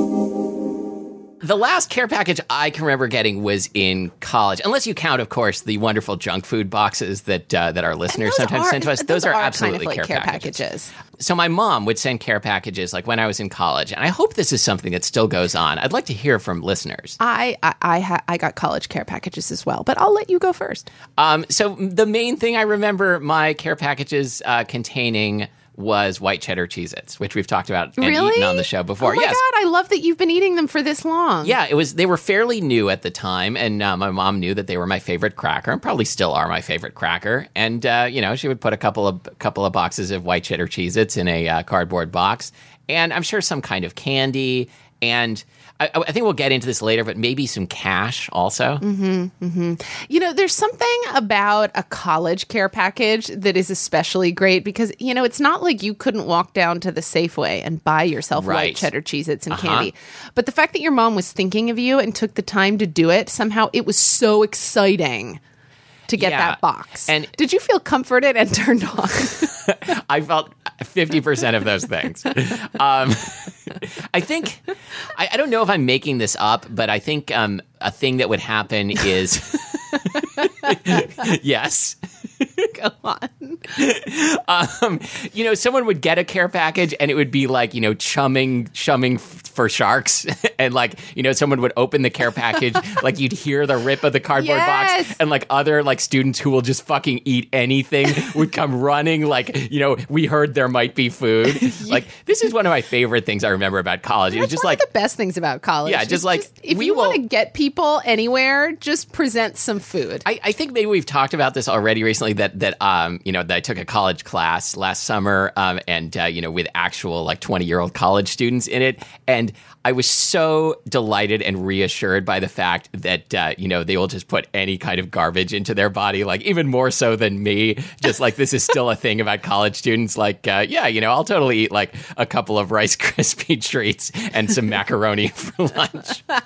The last care package I can remember getting was in college, unless you count, of course, the wonderful junk food boxes that uh, that our listeners Those sometimes are- send to us. Those, are, kind of absolutely like care, packages. packages. So my mom would send care packages like when I was in college, and I hope this is something that still goes on. I'd like to hear from listeners. I I I, ha- I got college care packages as well, but I'll let you go first. Um, so the main thing I remember my care packages uh, containing was white cheddar Cheez-Its, which we've talked about and Really? eaten on the show before. Oh my yes. god, I love that you've been eating them for this long. Yeah, it was. They were fairly new at the time, and uh, my mom knew that they were my favorite cracker, and probably still are my favorite cracker. And uh, you know, she would put a couple of couple of boxes of white cheddar Cheez-Its in a uh, cardboard box, and I'm sure some kind of candy. And I, I think we'll get into this later, but maybe some cash also. You know, there's something about a college care package that is especially great because, you know, it's not like you couldn't walk down to the Safeway and buy yourself Right. Uh-huh. white cheddar Cheez Its and candy. But the fact that your mom was thinking of you and took the time to do it, somehow it was so exciting to get Yeah. that box. And- did you feel comforted and turned on? I felt 50% of those things. Um, I think, I, I don't know if I'm making this up, but I think um, a thing that would happen is. yes. Go on. Um, you know, someone would get a care package and it would be like, you know, chumming, chumming f- for sharks. and like, you know, someone would open the care package, like you'd hear the rip of the cardboard Yes. box. And like other like students who will just fucking eat anything would come running, like, you know, we heard there might be food. Like, this is one of my favorite things I remember about college. It was That's just one like, of the best things about college. Yeah, is just like, if we you want to will- get people anywhere, just present some food. I, I think maybe we've talked about this already recently that that um you know that I took a college class last summer um and uh, you know with actual like 20 year old college students in it and I was so delighted and reassured by the fact that uh, you know they will just put any kind of garbage into their body like even more so than me just like this is still a thing about college students like uh, yeah you know I'll totally eat like a couple of Rice Krispie treats and some macaroni for lunch